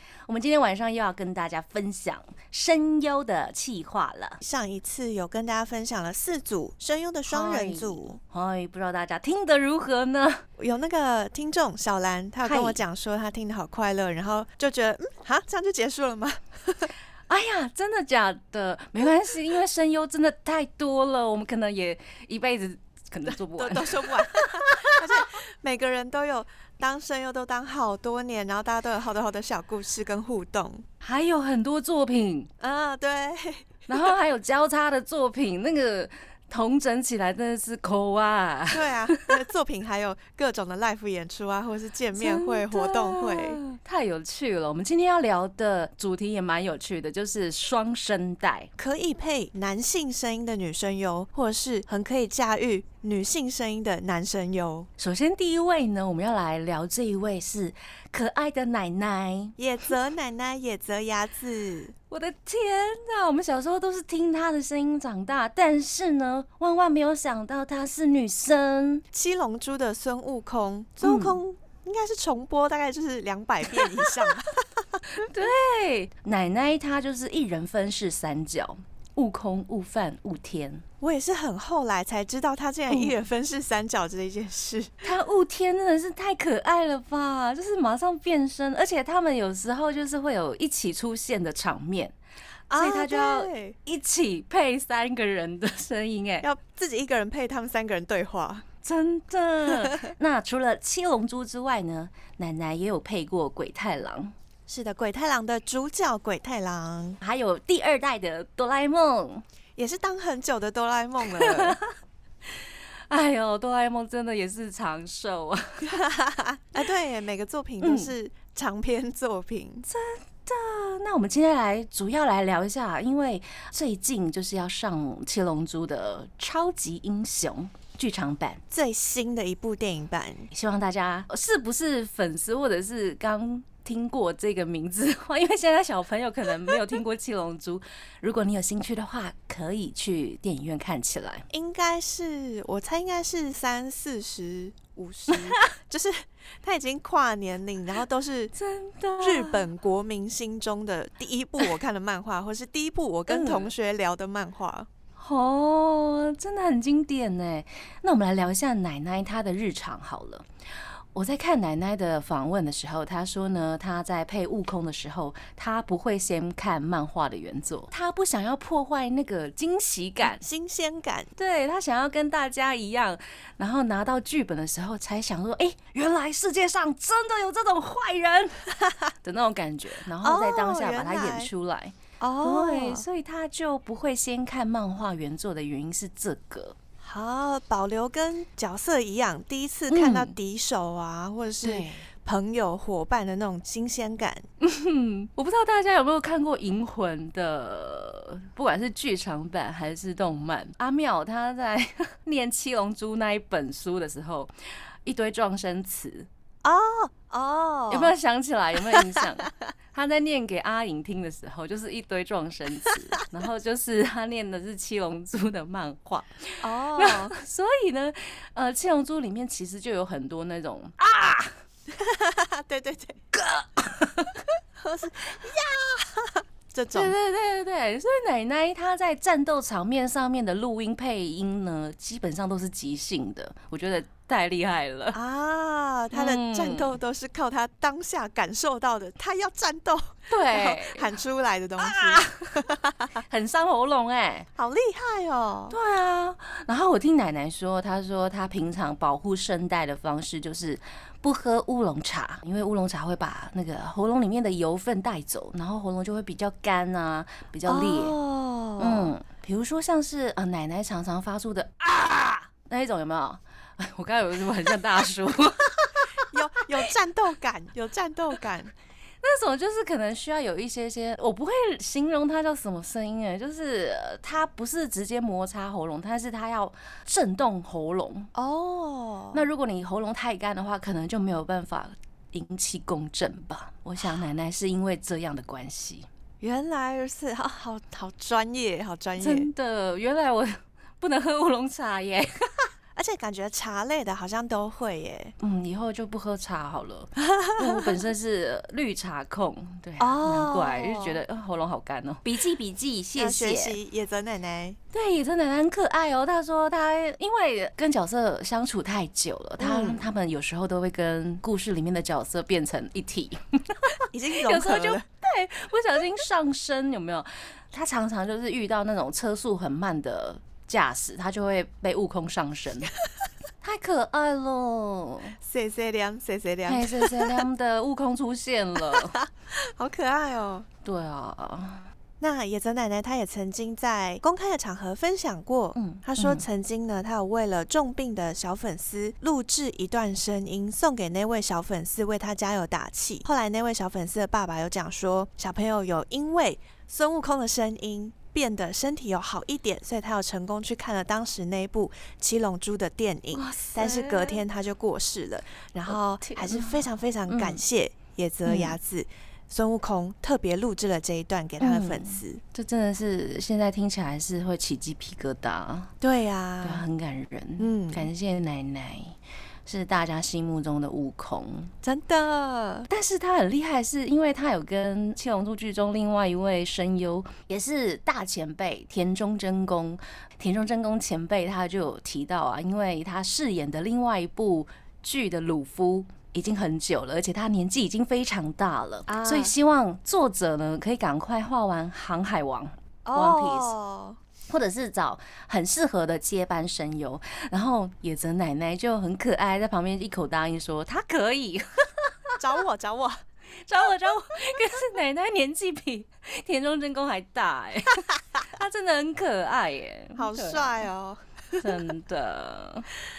我们今天晚上又要跟大家分享声优的企划了。上一次有跟大家分享了四组声优的双人组，哎，不知道大家听得如何呢？有那个听众小兰，她有跟我讲说她听得好快乐，然后就觉得嗯，哈，这样就结束了吗？哎呀，真的假的？没关系，因为声优真的太多了，我们可能也一辈子可能做不都完。都说不完，而且每个人都有当声优都当好多年，然后大家都有好多好多小故事跟互动。还有很多作品，啊，对，然后还有交叉的作品，那个同整起来真的是抠啊！对啊，作品还有各种的 live 演出啊，或者是见面会、活动会。太有趣了。我们今天要聊的主题也蛮有趣的，就是双声带。可以配男性声音的女声优，或者是很可以驾驭女性声音的男声优。首先第一位呢，我们要来聊这一位是可爱的奶奶。野泽奶奶、野泽雅子，我的天呐，我们小时候都是听她的声音长大，但是呢，万万没有想到她是女生。七龙珠的孙悟空，孙悟空应该是重播，大概就是两百遍以上吧。对，奶奶她就是一人分饰三角，悟空、悟饭、悟天。我也是很后来才知道，他竟然一人分饰三角这一件事。他悟天真的是太可爱了吧，就是马上变身，而且他们有时候就是会有一起出现的场面，所以他就要一起配三个人的声音，哎，要自己一个人配他们三个人对话。真的。那除了七龙珠之外呢，奶奶也有配过鬼太郎。是的，鬼太郎的主角鬼太郎还有第二代的哆啦 A 梦。也是当很久的哆啦 A 梦了。哎呦，哆啦 A 梦真的也是长寿啊！啊，对，每个作品都是长篇作品。真的那我们今天来主要来聊一下，因为最近就是要上《七龙珠》的超级英雄剧场版，最新的一部电影版，希望大家是不是粉丝或者是刚。听过这个名字的话，因为现在小朋友可能没有听过《七龙珠》，如果你有兴趣的话，可以去电影院看起来。应该是我猜应该是三四十、五十，就是他已经跨年龄，然后都是真的日本国民心中的第一部我看的漫画，或是第一部我跟嗯同学聊的漫画。哦，真的很经典呢。那我们来聊一下奶奶她的日常好了。我在看奶奶的访问的时候，她说呢，她在配悟空的时候，她不会先看漫画的原作，她不想要破坏那个惊喜感，新鲜感，对她想要跟大家一样，然后拿到剧本的时候才想说，哎、原来世界上真的有这种坏人 的那种感觉，然后在当下把它演出来。哦对，所以他就不会先看漫画原作的原因是这个。好，保留跟角色一样，第一次看到嗯敌手啊，或者是，朋友伙伴的那种新鲜感。嗯，我不知道大家有没有看过《银魂》的，不管是剧场版还是动漫。阿妙他在 念《七龙珠》那一本书的时候，一堆撞声词，哦哦，有没有想起来？有没有印象？他在念给阿颖听的时候，就是一堆撞声词，然后就是他念的是《七龙珠》的漫画。哦，所以呢，呃，《七龙珠》里面其实就有很多那种啊！对对对，或是呀！这种。对对对对对，所以奶奶她在战斗场面上面的录音配音呢，基本上都是即兴的，我觉得太厉害了。啊，他的战嗯斗都是靠他当下感受到的，他要战斗，对，喊出来的东西，很伤喉咙哎、好厉害哦！对啊，然后我听奶奶说，她说她平常保护声带的方式就是不喝乌龙茶，因为乌龙茶会把那个喉咙里面的油分带走，然后喉咙就会比较干啊，比较裂。哦，嗯，比如说像是呃奶奶常常发出的啊那一种有没有？我刚才有什么很像大叔？有有战斗感，有战斗感。那种就是可能需要有一些些，我不会形容它叫什么声音哎，就是它不是直接摩擦喉咙，但是它要震动喉咙哦。那如果你喉咙太干的话，可能就没有办法引起共振吧。我想奶奶是因为这样的关系。原来如此，好好好专业，好专业。真的，原来我 不能喝乌龙茶耶。而且感觉茶类的好像都会耶，嗯，以后就不喝茶好了。我本身是绿茶控，对，难怪就觉得喉咙好干哦。笔记笔记，谢谢。野泽奶奶，对，野泽奶奶很可爱哦。她说她因为跟角色相处太久了，她他们有时候都会跟故事里面的角色变成一体，已经有时候就对不小心上升，有没有？他常常就是遇到那种车速很慢的。驾驶他就会被悟空上身，太可爱了！谢谢亮，谢谢亮，谢谢亮的悟空出现了，好可爱哦！对啊，那野泽奶奶她也曾经在公开的场合分享过，嗯，她说曾经呢，她有为了重病的小粉丝录制一段声音送给那位小粉丝，为他加油打气。后来那位小粉丝的爸爸有讲说，小朋友有因为孙悟空的声音。变得身体有好一点，所以他有成功去看了当时那部《七龙珠》的电影，但是隔天他就过世了。然后还是非常非常感谢野泽雅子孙悟空特别录制了这一段给他的粉丝，这真的是现在听起来是会起鸡皮疙瘩。对呀，很感人。嗯，感谢奶奶。是大家心目中的悟空，真的。但是他很厉害，是因为他有跟《七龙珠》剧中另外一位声优，也是大前辈田中真弓。田中真弓前辈他就有提到啊，因为他饰演的另外一部剧的鲁夫已经很久了，而且他年纪已经非常大了，所以希望作者呢可以赶快画完《航海王》One Piece。或者是找很适合的接班声优，然后野泽奶奶就很可爱，在旁边一口答应说她可以。找我找我找我找我，可是奶奶年纪比田中真弓还大哎，她真的很可爱耶，好帅哦，真的。